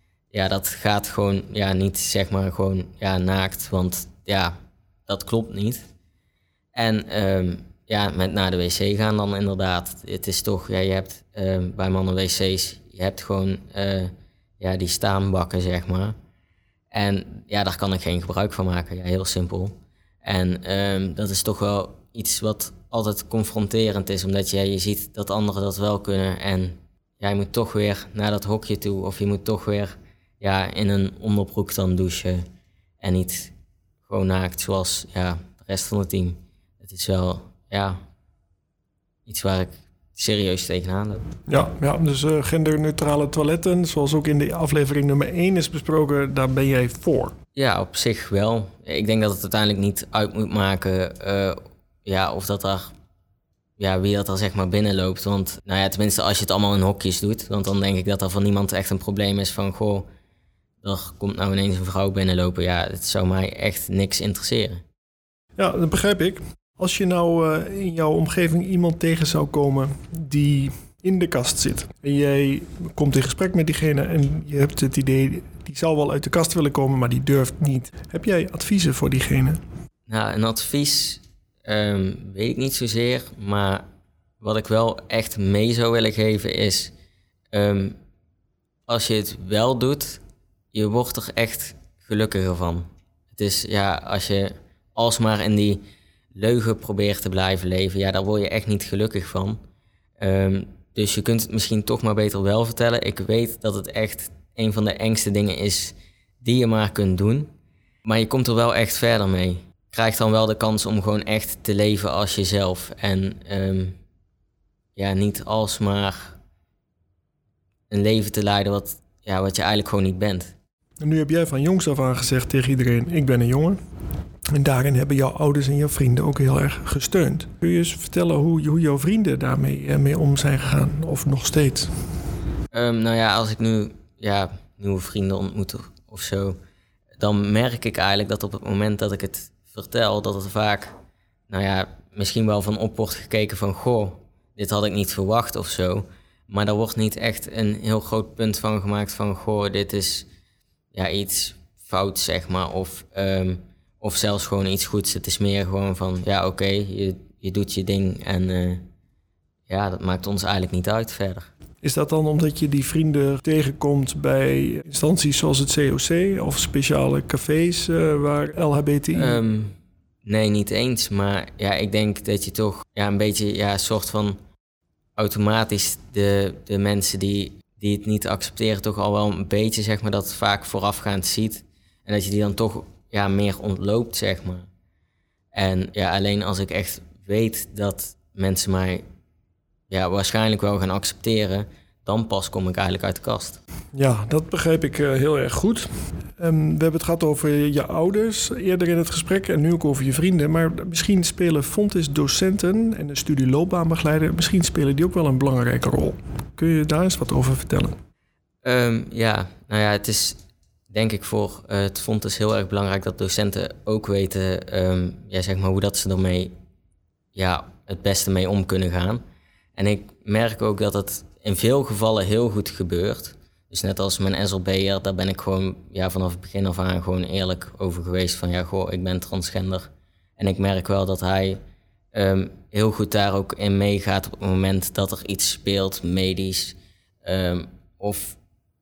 Ja, dat gaat gewoon ja, niet zeg maar gewoon ja, naakt, want ja, dat klopt niet. En um, ja, met naar de wc gaan dan inderdaad. Het is toch, ja, je hebt uh, bij mannen wc's, je hebt gewoon uh, ja, die staanbakken, zeg maar. En ja, daar kan ik geen gebruik van maken. Ja, heel simpel. En ehm, dat is toch wel iets wat altijd confronterend is, omdat je, je ziet dat anderen dat wel kunnen. En jij moet toch weer naar dat hokje toe, of je moet toch weer ja, in een onderbroek dan douchen. En niet gewoon naakt zoals ja, de rest van het team. Het is wel ja, iets waar ik serieus tegenaan loop. Ja, ja dus uh, genderneutrale toiletten, zoals ook in de aflevering nummer 1 is besproken, daar ben jij voor. Ja, op zich wel. Ik denk dat het uiteindelijk niet uit moet maken uh, ja, of dat daar, ja, wie dat er zeg maar binnenloopt. Want nou ja, tenminste als je het allemaal in hokjes doet, want dan denk ik dat er van niemand echt een probleem is van, goh, er komt nou ineens een vrouw binnenlopen. Ja, het zou mij echt niks interesseren. Ja, dat begrijp ik. Als je nou uh, in jouw omgeving iemand tegen zou komen die in de kast zit. En jij komt in gesprek met diegene en je hebt het idee, die zal wel uit de kast willen komen, maar die durft niet. Heb jij adviezen voor diegene? Nou, een advies um, weet ik niet zozeer, maar wat ik wel echt mee zou willen geven is, um, als je het wel doet, je wordt er echt gelukkiger van. Het is ja, als je alsmaar in die leugen probeert te blijven leven, ja, daar word je echt niet gelukkig van. Um, dus je kunt het misschien toch maar beter wel vertellen. Ik weet dat het echt een van de engste dingen is die je maar kunt doen. Maar je komt er wel echt verder mee. Krijgt dan wel de kans om gewoon echt te leven als jezelf. En um, ja, niet alsmaar een leven te leiden wat, ja, wat je eigenlijk gewoon niet bent. En nu heb jij van jongs af aan gezegd tegen iedereen: Ik ben een jongen. En daarin hebben jouw ouders en jouw vrienden ook heel erg gesteund. Kun je eens vertellen hoe, hoe jouw vrienden daarmee eh, mee om zijn gegaan? Of nog steeds? Um, nou ja, als ik nu ja, nieuwe vrienden ontmoet of zo, dan merk ik eigenlijk dat op het moment dat ik het vertel, dat het vaak, nou ja, misschien wel van op wordt gekeken van, goh, dit had ik niet verwacht of zo. Maar er wordt niet echt een heel groot punt van gemaakt van, goh, dit is ja, iets fout, zeg maar. Of um, of zelfs gewoon iets goeds. Het is meer gewoon van, ja oké, je, je doet je ding en uh, ja, dat maakt ons eigenlijk niet uit verder. Is dat dan omdat je die vrienden tegenkomt bij instanties zoals het COC of speciale cafés uh, waar LHBTI? Um, ehm, nee, niet eens. Maar ja, ik denk dat je toch ja, een beetje ja, soort van automatisch de, de mensen die, die het niet accepteren, toch al wel een beetje zeg maar dat vaak voorafgaand ziet. En dat je die dan toch ja, meer ontloopt, zeg maar. En ja, alleen als ik echt weet dat mensen mij ja, waarschijnlijk wel gaan accepteren, dan pas kom ik eigenlijk uit de kast. Ja, dat begrijp ik uh, heel erg goed. Um, we hebben het gehad over je ouders eerder in het gesprek en nu ook over je vrienden. Maar misschien spelen Fontis-docenten en de studie loopbaanbegeleider, misschien spelen die ook wel een belangrijke rol. Kun je daar eens wat over vertellen? Um, ja, nou ja, het is denk ik voor uh, het fonds is heel erg belangrijk dat docenten ook weten um, ja, zeg maar hoe dat ze ermee ja, het beste mee om kunnen gaan. En ik merk ook dat het in veel gevallen heel goed gebeurt. Dus net als mijn SLB'er, daar ben ik gewoon ja, vanaf het begin af aan gewoon eerlijk over geweest. Van ja, goh, ik ben transgender. En ik merk wel dat hij um, heel goed daar ook in meegaat op het moment dat er iets speelt, medisch. Um, of